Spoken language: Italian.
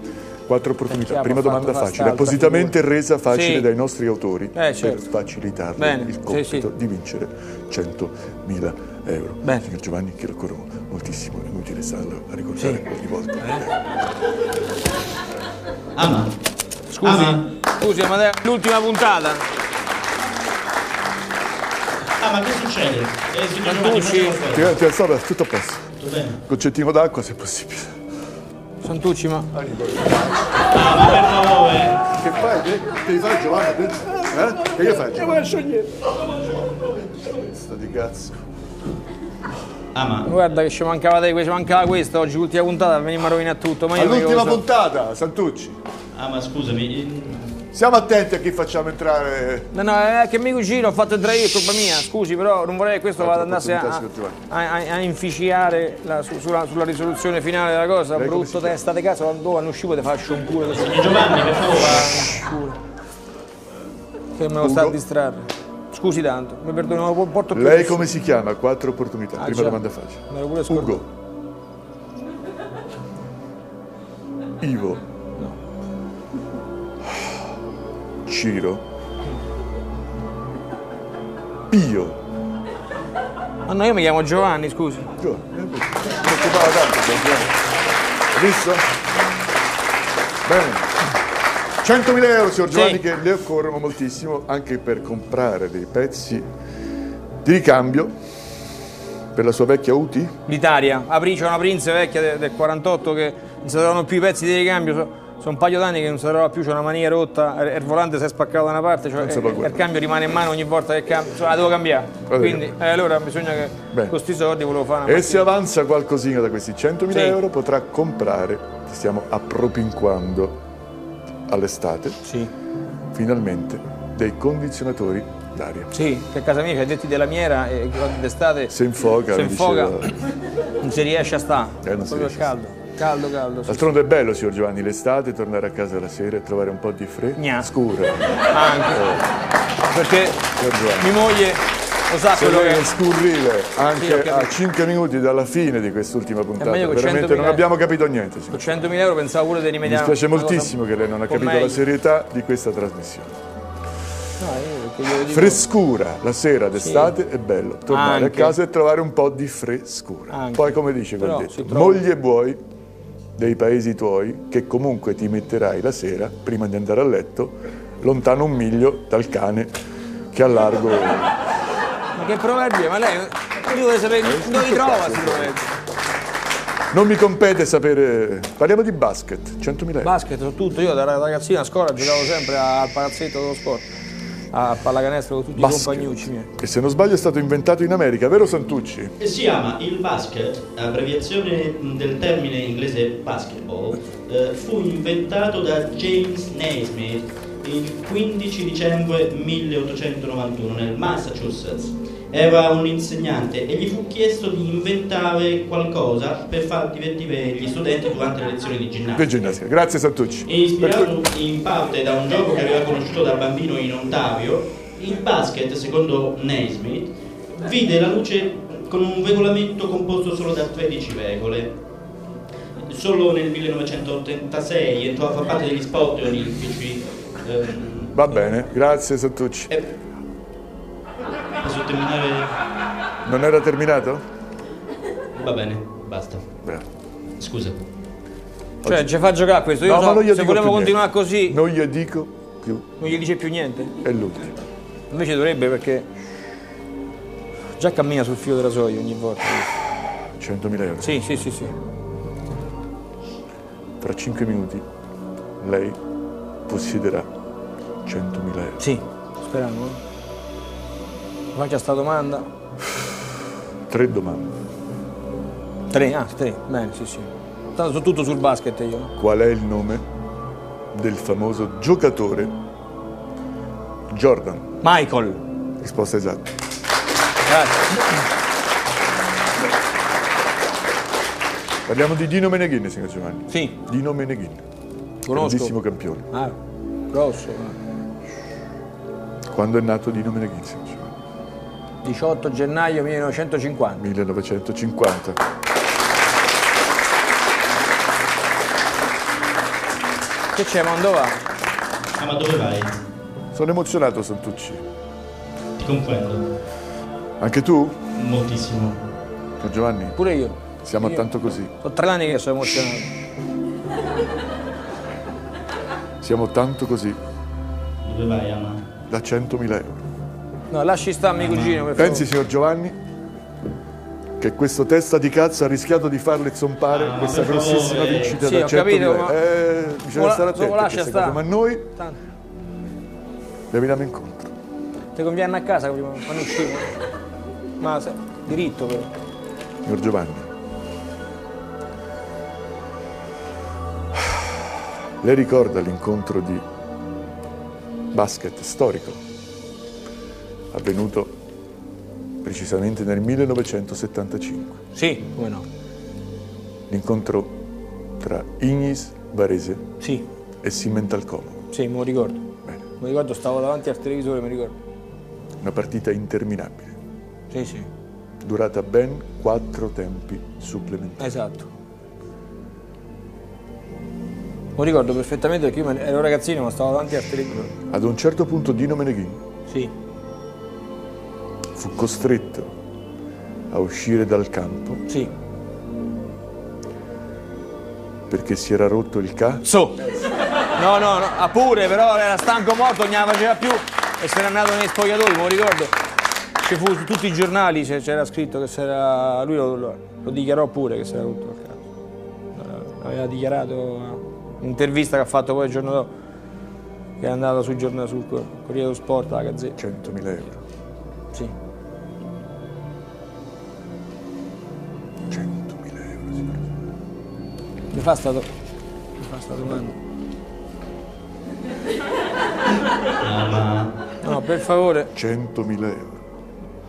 Quattro opportunità. Prima domanda facile, appositamente resa facile Sì. dai nostri autori Eh, certo. per facilitarle Bene, il sì, compito sì. di vincere 100.000 euro. Bene. Signor Giovanni, che lo corrono moltissimo, è inutile starlo a ricordare Sì. ogni volta. Ah, ma. Scusi, Ah, ma- scusi Amadeo, l'ultima puntata. Ah, ma che succede? Eh, signor Giovanni. Ti, ti tutto a posto. Tutto bene? Concettino d'acqua se possibile. Santucci, ma. Ah, ma per favore. Che fai? Che, che gli fai Giovanni? Eh? Che gli fai Giovanni? Sta di cazzo. Ah, ma. Guarda che ci mancava te, ci mancava questo oggi, l'ultima puntata, venimmo a rovinare tutto. Ma All'ultima puntata, Santucci. Ah, ma scusami. Stiamo attenti a chi facciamo entrare. No, no, è che mio cugino ho fatto entrare io, è colpa mia, scusi, però non vorrei che questo vada andasse a, a, a- a inficiare la- su- sulla, sulla risoluzione finale della cosa. Lei Brutto testa di casa, quando quando uscivo te faccio un culo Giovanni, per favore. Che me lo sta a distrarre. Scusi tanto, mi perdono, non lo porto più. Lei come si chiama? Quattro opportunità. Ah, Prima già. domanda facile. Ugo. Ivo. Ciro. Pio. Ma no, io mi chiamo Giovanni, scusi. Giovanni, eh, mi preoccupava tanto, Giovanni. Hai visto? Bene. 100.000 euro, signor Giovanni, Sì. che le occorrono moltissimo anche per comprare dei pezzi di ricambio per la sua vecchia UTI. L'Italia, Apri, c'è una Prince vecchia de- del 48 che non si trovano più i pezzi di ricambio, sono un paio d'anni che non si trova più, c'è una mania rotta, il il volante si è spaccato da una parte, cioè, Non si e- può e il cambio rimane in mano ogni volta che cambia, insomma la devo cambiare. Quindi eh, allora bisogna che Bene. con questi soldi volevo fare una E se avanza qualcosina da questi 100.000 Sì. euro potrà comprare, stiamo appropinquando all'estate, finalmente dei condizionatori d'aria. Sì, che a casa mia c'è detti della miera e d'estate se mi infoca, diceva- non si riesce a stare, Eh, non si proprio a caldo, caldo, caldo. sì. D'altronde è bello, signor Giovanni, l'estate, tornare a casa la sera e trovare un po' di Gna. frescura. Anche. Perché Signor Giovanni. mia moglie lo sa Se quello che è scurrile Sì, anche capito. a 5 minuti dalla fine di quest'ultima puntata, veramente 100.000 non abbiamo capito niente. signor. con 100.000 euro pensavo pure di Mi rimediare. dispiace una cosa moltissimo che lei non ha capito meglio. la serietà di questa trasmissione. No, io perché Frescura, la sera d'estate è bello, tornare Anche. a casa e trovare un po' di frescura. Anche. Poi come dice quel Però detto, moglie e buoi dei paesi tuoi che comunque ti metterai la sera, prima di andare a letto, lontano un miglio dal cane che a largo... Ma che proverbio? Ma lei io vorrei sapere dove li trova proverbi. Non mi compete sapere... Parliamo di basket, 100.000 euro. Basket, tutto, io da ragazzino a scuola giocavo sempre al palazzetto dello sport, a pallacanestro con tutti Basket. i compagnucci miei. Che se non sbaglio è stato inventato in America, vero Santucci? E si chiama il basket, abbreviazione del termine inglese basketball, eh, fu inventato da James Naismith il 15 dicembre 1891 nel Massachusetts. Era un insegnante e gli fu chiesto di inventare qualcosa per far divertire gli studenti durante le lezioni di Di ginnastica. ginnastica. Grazie Santucci. E ispirato in parte da un gioco che aveva conosciuto da bambino in Ontario, il basket, secondo Naismith, vide la luce con un regolamento composto solo da 13 regole. Solo nel 1986 entrò a far parte degli sport olimpici. ehm, Va bene, grazie Santucci. Posso terminare? Non era terminato? Va bene, basta. Beh. Scusa. Cioè, ci fa giocare questo. Io No, so- ma non gli se più continuare niente. così, Non gli dico più, non gli dice più niente. è l'ultimo. Invece dovrebbe perché già cammina sul filo del rasoio ogni volta. 100.000 euro. Sì, sì, sì, sì. Tra 5 minuti lei possiederà 100.000 euro. Sì, speriamo. Faccia sta domanda. Tre domande. Tre, ah, tre, bene, sì, sì. Tanto so tutto sul basket io. Qual è il nome del famoso giocatore Jordan? Michael. Risposta esatta. Grazie. Parliamo di Dino Meneghin, signor Giovanni. Sì. Dino Meneghin. Conosco. Grandissimo campione. Ah, grosso. Quando è nato Dino Meneghin, signor? 18 gennaio 1950. 1950. Che c'è, ma dove va? Ah, ma dove vai? Sono emozionato, Santucci. Ti comprendo. Anche tu? Moltissimo. Signor Giovanni? Pure io. Siamo Io. tanto così. Sono tre anni che sono emozionato. Siamo tanto così Dove vai, Ama? da 100.000 euro. No, lasci stare mio cugino, per Pensi, favore. signor Giovanni, che questo testa di cazzo ha rischiato di farle zompare Ah, questa grossissima favore. vincita Sì, da ho 100.000 capito, ma- Eh, bisogna stare attenti a ma noi Tanto. le veniamo incontro. Ti conviene a casa prima, quando usciamo. Ma se- diritto però. Signor Giovanni, lei ricorda l'incontro di basket storico avvenuto precisamente nel 1975? Sì, come no? L'incontro tra Ignis Varese Sì, e Cimental Como. sì, me lo ricordo. Mi ricordo, stavo davanti al televisore, mi ricordo. Una partita interminabile, Sì, sì, durata ben quattro tempi supplementari. esatto. Lo ricordo perfettamente perché io me- ero ragazzino ma stavo davanti al televisore. Ad un certo punto Dino Meneghin Sì. Fu costretto a uscire dal campo Sì. perché si era rotto il cazzo. No, no, no, ah, pure, però era stanco morto, non gliela faceva più e se n'è andato nei spogliatoi, me lo ricordo. Ci fu su tutti i giornali, c'era scritto che s'era. lui lo, lo- lo dichiarò pure che si era rotto il cazzo. Aveva dichiarato in un'intervista che ha fatto poi il giorno dopo. Che è andato sul giornale sul Cor- Corriere dello Sport, la Gazzetta. 100.000 euro. Mi fa stato. Mi fa sta domanda. No, per favore. 100.000 euro.